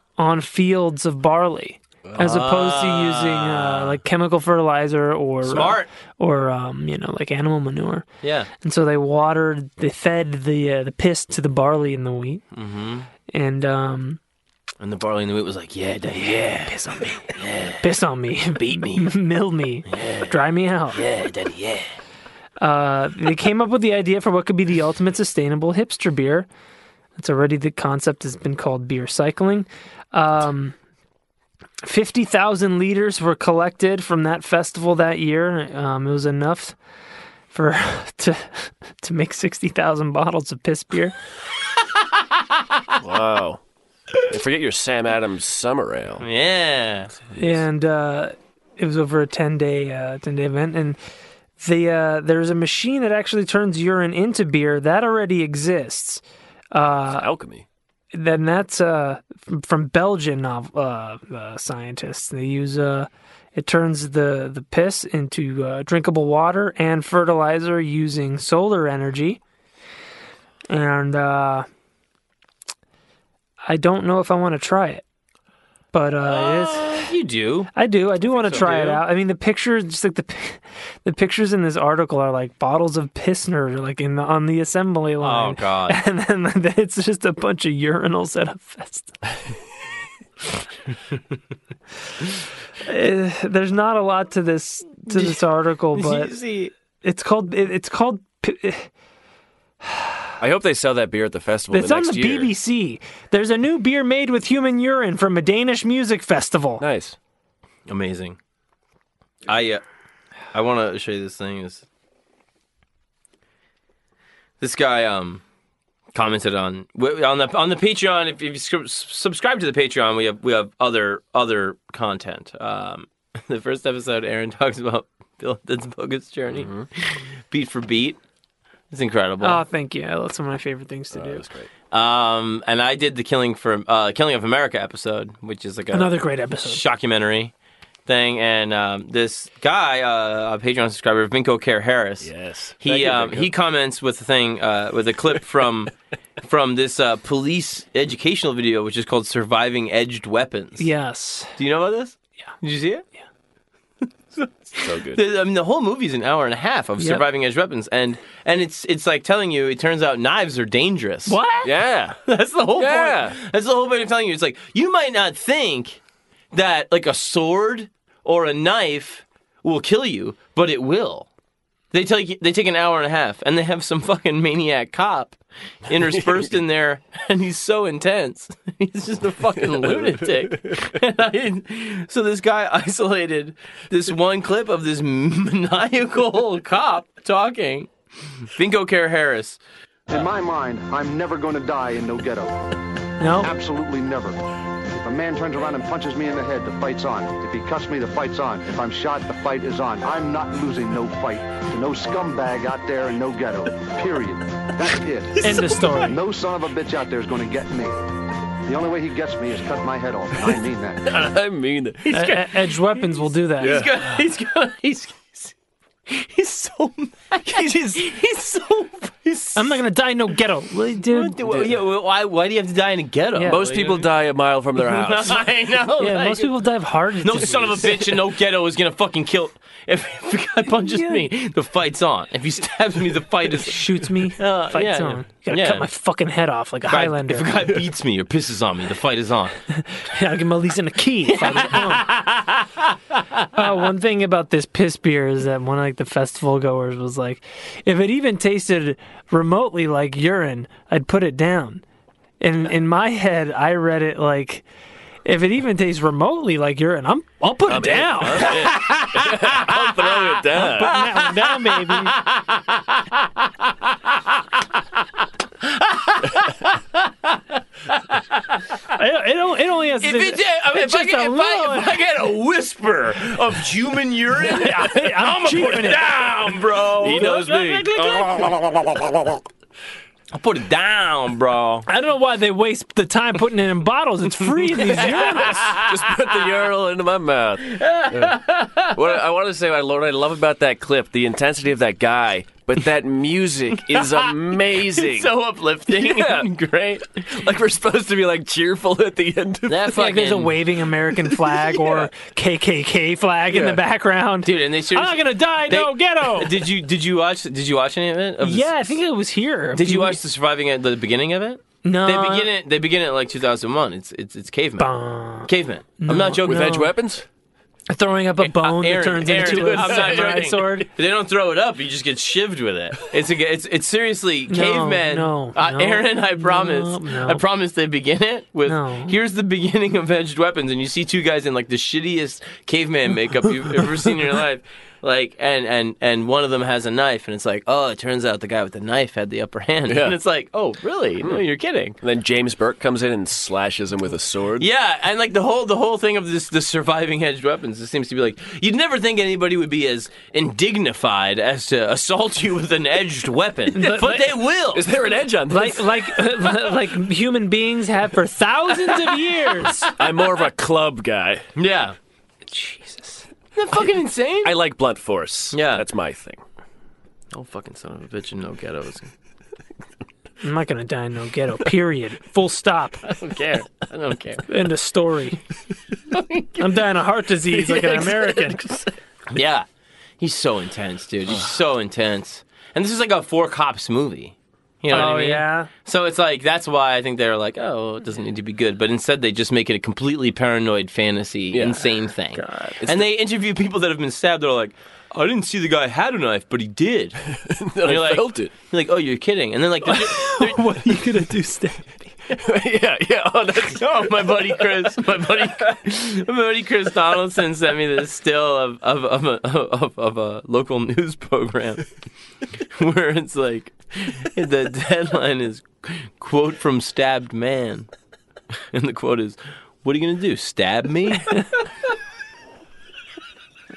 on fields of barley. As opposed to using uh, like chemical fertilizer or uh, Smart. or um, you know like animal manure, Yeah. and so they watered, they fed the uh, the piss to the barley and the wheat, mm-hmm. and um, And the barley and the wheat was like, yeah, daddy, yeah. piss on me, piss on me, beat me, mill me, dry me out. Yeah, daddy, yeah. Uh, they came up with the idea for what could be the ultimate sustainable hipster beer. It's already the concept has been called beer cycling. Um, 50,000 liters were collected from that festival that year. Um, it was enough for to to make 60,000 bottles of piss beer. Wow. And forget your Sam Adams summer ale. Yeah. and uh, it was over a 10 day uh, 10 day event and the uh, there's a machine that actually turns urine into beer that already exists Alchemy. then that's uh, from, from belgian nov- uh, uh, scientists they use uh, It turns the, the piss into uh, drinkable water and fertilizer using solar energy. And uh, I don't know if I want to try it, but uh, it's. You do. I do. I do want to so, try it do you? out. I mean, the pictures, just like the, pi- the pictures in this article are like bottles of pissner, like in the, on the assembly line. Oh, God. And then like, it's just a bunch of urinals at a fest. Eh, There's not a lot to this to this article, You but see- it's called it, it's called pi- eh, I hope they sell that beer at the festival. it's the on next the year. BBC. There's a new beer made with human urine from a Danish music festival. Nice. Amazing. I uh, I want to show you this thing. Is this guy um commented on w- on the on the Patreon? If, if you scr- subscribe to the Patreon, we have we have other other content. Um, the first episode, Aaron talks about Bill Den's bogus journey, beat for beat. It's incredible. Oh, thank you. That's one of my favorite things to do. Um, and I did the Killing for uh, Killing of America episode, which is like a Another great episode. documentary thing. And um, this guy, uh, a Patreon subscriber, Vinko Care Harris, Yes. Thank he you, um, Vinko. he comments with a thing uh, with a clip from from this uh, police educational video, which is called "Surviving Edged Weapons." Yes. Do you know about this? Yeah. Did you see it? So good. The, I mean, the whole movie's an hour and a half of Yep. surviving edged weapons, and and it's it's like telling you. It turns out knives are dangerous. What? Yeah. That's the whole Yeah. point. That's the whole point of telling you. It's like you might not think that like a sword or a knife will kill you, but it will. They take they take an hour and a half, and they have some fucking maniac cop interspersed in there, and he's so intense. He's just a fucking lunatic. And I, so this guy isolated this one clip of this maniacal cop talking. Vinko Care Harris. In my mind, I'm never going to die in no ghetto. No. Absolutely never. If a man turns around and punches me in the head, the fight's on. If he cuts me, the fight's on. If I'm shot, the fight is on. I'm not losing no fight to no scumbag out there in no ghetto. Period. That's it. End of story. No son of a bitch out there is going to get me. The only way he gets me is cut my head off. and I mean that. I mean, that. E- e- edge weapons will do that. Yeah. He's got. He's. He's, he's so mad. He's, he's so. He's, I'm not gonna die in no ghetto, Well, dude. Well, yeah, well, why? Why do you have to die in a ghetto? Yeah. Most people die a mile from their house. I know. Yeah, like, most people dive hard. No into son of a these. bitch in no ghetto is gonna fucking kill. If, if a guy punches Yeah. me, the fight's on. If he stabs me, the fight is. Shoots me, Uh, fights yeah, on. yeah. You gotta Yeah. cut my fucking head off like a Highlander. If a guy beats me or pisses on me, the fight is on. I'll give him at least in a key. If I was on. uh, one thing about this piss beer is that one of like the festival goers was like, if it even tasted remotely like urine, I'd put it down. And in my head, I read it like, if it even tastes remotely like urine, I'm I'll put it down. I'm throwing it down. Now, now maybe. I- it, don't- it only has. If, to- it, I mean, it's if, I just get, a if, I, little- if I get a whisper of human urine, I'm, gonna put keeping it, it. down, bro. He knows me. I'll put it down, bro. I don't know why they waste the time putting it in bottles. It's free in these urinals. Just put the urinal into my mouth. what I want to say, I what I love about that clip, the intensity of that guy, but that music is amazing. So uplifting. Yeah. Great. like we're supposed to be like cheerful at the end of That It's like there's a fucking- waving American flag or KKK flag in the Yeah. background. dude, and they I'm not gonna die. they- no ghetto. Did you did you watch did you watch any of it? Of the- yeah, I think it was here. Did you watch the surviving at the beginning of it? No. They begin it. They begin it like 2001. It's it's it's caveman. Bah. Caveman. I'm not joking. with No. edge weapons. Uh, Throwing up a bone uh, Aaron, that turns Aaron, into dude, a I'm not samurai joking. sword. If They don't throw it up. You just get shivved with it. It's a, it's it's seriously caveman. no, uh, no, Aaron, I promise. no. I promise they begin it with No. here's the beginning of edged weapons, and you see two guys in like the shittiest caveman makeup you've ever seen in your life. Like and and and one of them has a knife, and it's like oh, it turns out the guy with the knife had the upper hand, Yeah. and it's like oh really? No, you're kidding. And then James Burke comes in and slashes him with a sword. Yeah, and like the whole the whole thing of this the surviving hedged weapons. It seems to be like you'd never think anybody would be as indignified as to assault you with an edged weapon, but, But- they will. Is there an edge on this? Like like like human beings have for thousands of years. I'm more of a club guy. Yeah, Jesus. that fucking insane? I like blunt force. Yeah, that's my thing. Oh fucking son of a bitch in no ghettos. I'm not gonna die in no ghetto. Period. Full stop. I don't care. I don't care. End of story. I'm dying of heart disease like an American. Yeah. He's so intense, dude. He's so intense. And this is like a four cops movie. You know what Oh, I mean? yeah. So it's like that's why I think they're like, oh, it doesn't need to be good, but instead they just make it a completely paranoid fantasy, insane thing. And they interview people that have been stabbed. They're like, I didn't see the guy had a knife, but he did. and I like, felt it. You're like, oh, you're kidding. And then like, what are you gonna do, stab? yeah, yeah. Oh, that's, oh, my buddy Chris, my buddy, my buddy Chris Donaldson sent me this still of of of a, of, of a local news program where it's like the headline is quote from stabbed man, and the quote is, "What are you gonna do? Stab me?"